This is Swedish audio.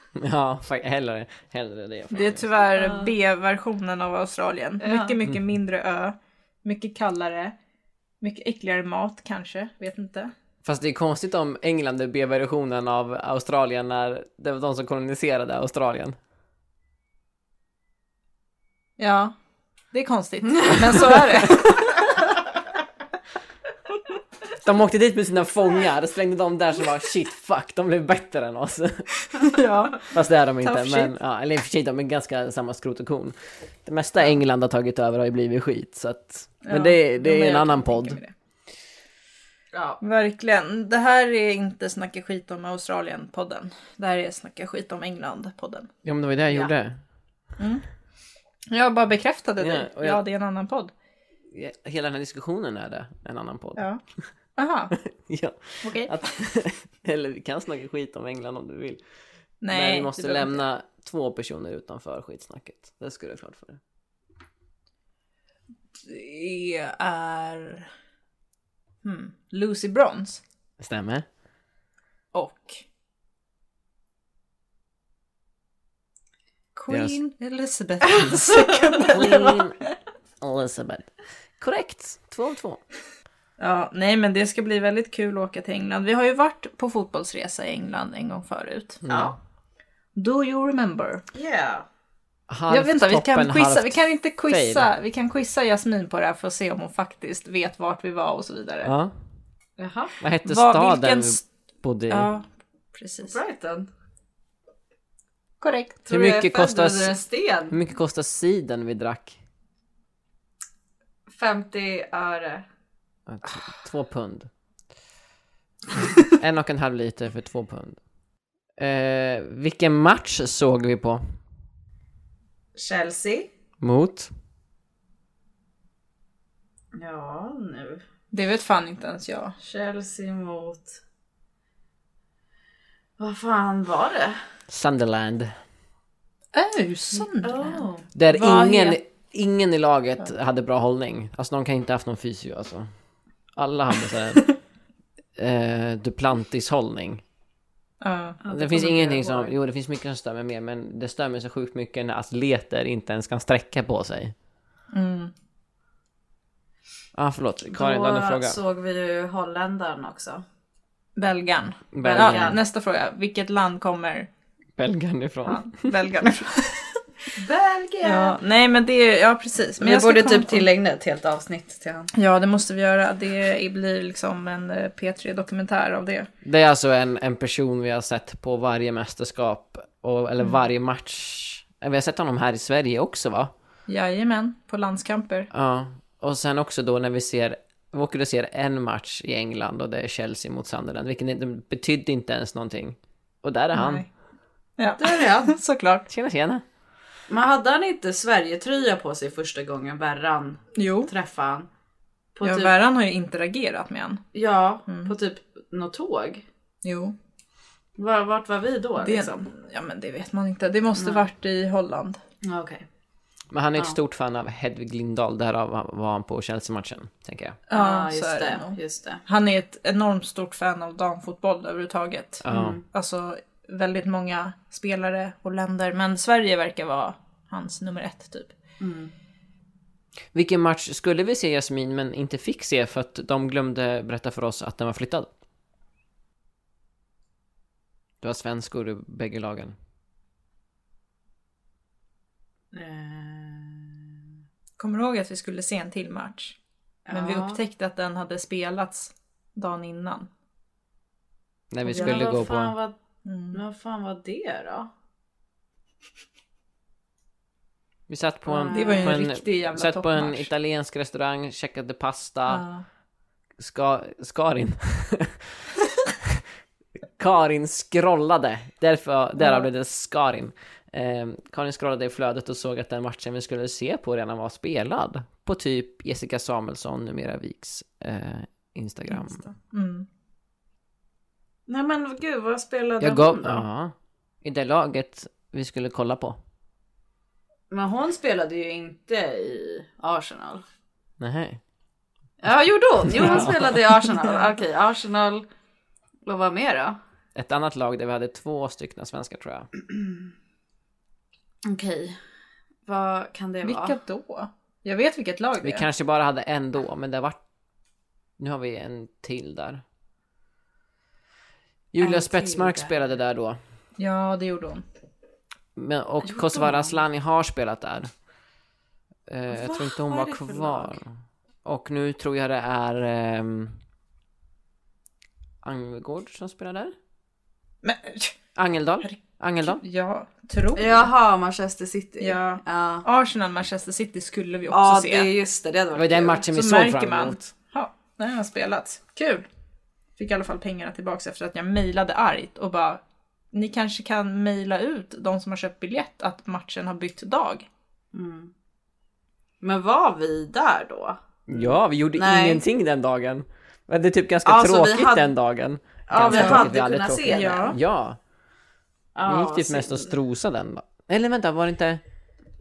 Ja, fa- hellre, hellre det. Det är tyvärr B-versionen av Australien. Ja. Mycket, mycket mindre ö. Mycket kallare. Mycket äckligare mat kanske, vet inte. Fast det är konstigt om England är B-versionen av Australien när det var de som koloniserade Australien. Ja, det är konstigt. Men så är det. De åkte dit med sina fångar, slängde dem där som var shit fuck, de blev bättre än oss. ja. Fast det är de inte, Tough men shit. ja, eller i och för sig, de är ganska samma skrot och korn. Det mesta England har tagit över har ju blivit skit, så att, men det, det Ja, men är en jag annan kan tänka podd. mig det. Ja, Verkligen. Det här är inte Snacka skit om Australien-podden. Det här är Snacka skit om England-podden. Ja, men det var ju det jag Ja. gjorde. Jag bara bekräftade Ja, dig. och jag- Ja, det är en annan podd. Hela den här diskussionen är det, en annan podd. Ja. Aha, Ja, okej. att, eller vi kan snacka skit om England om du vill. Nej, men vi måste det behöver inte. lämna två personer utanför skitsnacket. Det ska du ha klart för dig. Det är hmm, Lucy Bronze Stämmer. och Queen Elizabeth Queen Elizabeth. Korrekt. Två av två. Ja, nej men det ska bli väldigt kul att åka till England. Vi har ju varit på fotbollsresa i England en gång förut. Ja. Do you remember? yeah. Halvt jag vet inte, vi toppen, kan quizza, halvt vi kan inte quizza, fail. vi kan quizza Jasmin på det här för att se om hon faktiskt vet vart vi var och så vidare. Ja. Jaha, Vad hette Vad- staden vilken vi Mm. st- bodde i? Ja, precis. Brighton. Korrekt. Hur Tror du jag mycket är född kostar under en Hur sten? mycket kostar siden vi drack? 50 öre. Ja, t- Två pund. en och en halv liter för två pund. Eh, vilken match såg vi på? Chelsea. Mot? Ja, nu. Det vet fan inte ens jag. Chelsea mot... Vad fan var det? Sunderland. Ösen! Oh. Där Vad ingen, het- ingen i laget hade bra hållning. Alltså någon kan inte haft någon fysio alltså. Alla hade såhär eh, Duplantis-hållning. Ja. Det, finns ingenting som, jo det finns mycket som stämmer med men det stämmer så sjukt mycket när atleter inte ens kan sträcka på sig. Mm. Ja ah, förlåt, Karin du hade en Då fråga. såg vi ju holländaren också. Belgan. Belgien. Ja, nästa fråga. Vilket land kommer Belgien ifrån. Belgan ifrån? Belgien! ja, nej men det är, ja precis. Men Vi jag ska borde komma typ på- tillägna ett helt avsnitt till han. Ja, det måste vi göra. Det blir liksom en eh, P3-dokumentär av det. Det är alltså en, en person vi har sett på varje mästerskap, och, Mm. eller varje match. Eh, Vi har sett honom här i Sverige också va? Jajamän, på landskamper. Ja, och sen också då när vi ser Vi åker och ser en match i England och det är Chelsea mot Sunderland, vilket inte, betydde inte ens någonting. Och där är han. Nej. Ja, Där är han. såklart. Tjena tjena. Men hade han inte Sverige-tröja på sig första gången Berran Jo. träffade han? På Ja, typ, Värran Mm. har ju interagerat med han. ja, på typ något tåg. Jo. Var, vart var vi då Det, liksom? Ja men det vet man inte. Det måste varit i Holland. Ja, okej. Men han är ett stort fan av Hedvig Lindahl, därav var han på Chelsea-matchen, tänker jag. Ja, Ja, så just är det det. nog. Just det. Han är ett enormt stort fan av damfotboll överhuvudtaget. Ja. Alltså väldigt många spelare och länder. Men Sverige verkar vara hans nummer ett typ. Vilken match skulle vi se Jasmin men inte fick se för att de glömde berätta för oss att den var flyttad? Det var svenskor i bägge lagen. Eh, Kommer du ihåg att vi skulle se en till match? Men vi ja. upptäckte att den hade spelats dagen innan. När vi Eh, Ja, skulle vad gå fan på... Var, Mm. men vad fan var det då? Vi satt på en... Det var ju på en riktig jävla satt på en toppmatch. italiensk restaurang, käkade pasta, Ja. ska, Skarin. Karin scrollade, Därför, därav blev det Skarin. Eh, Karin scrollade i flödet och såg att den matchen vi skulle se på redan var spelad. På typ Jessica Samuelsson, numera Viks, eh, Instagram. Mm. Nej men gud, vad spelade Jag gav, hon då? ja, i det laget vi skulle kolla på. Men hon spelade ju inte i Arsenal. Nej. Ja, gjorde hon? Jo, hon spelade i Arsenal. Okej, Arsenal. Och vad mer då? Ett annat lag där vi hade två stycken svenskar tror jag. Okej. Vad kan det Vilka vara? då? Jag vet vilket lag Vi det är. kanske bara hade en då, men det vart... Nu har vi en till där. Julia En Spetsmark till där. spelade där då. Ja, det gjorde hon. Men, och Kosovare Asllani har spelat där. Eh, jag Va? tror inte hon Vad är var det för kvar. Och nu tror jag det är... ehm, Angelgård som spelar där? Men Angeldal? Herregud. Angeldal? jag tror... Jaha, Manchester City. Ja. Ja, Arsenal Manchester City skulle vi också ja det se. är just det. Det hade Det varit var den kul. matchen vi Så såg märker fram man. emot. Ja, den har spelats. Kul! Fick i alla fall pengarna tillbaka efter att jag mejlade argt och bara ni kanske kan mejla ut de som har köpt biljett att matchen har bytt dag. Men var vi där då? Ja, vi gjorde Nej. ingenting den dagen. Vi hade typ ganska Ja, så vi tråkigt hade- den dagen. Ja, vi Ganska tråkigt, hade aldrig kunnat se tråkigt. den. Ja. Ja, Ni gick typ synd. mest och strosade den då. Eller vänta, var det inte...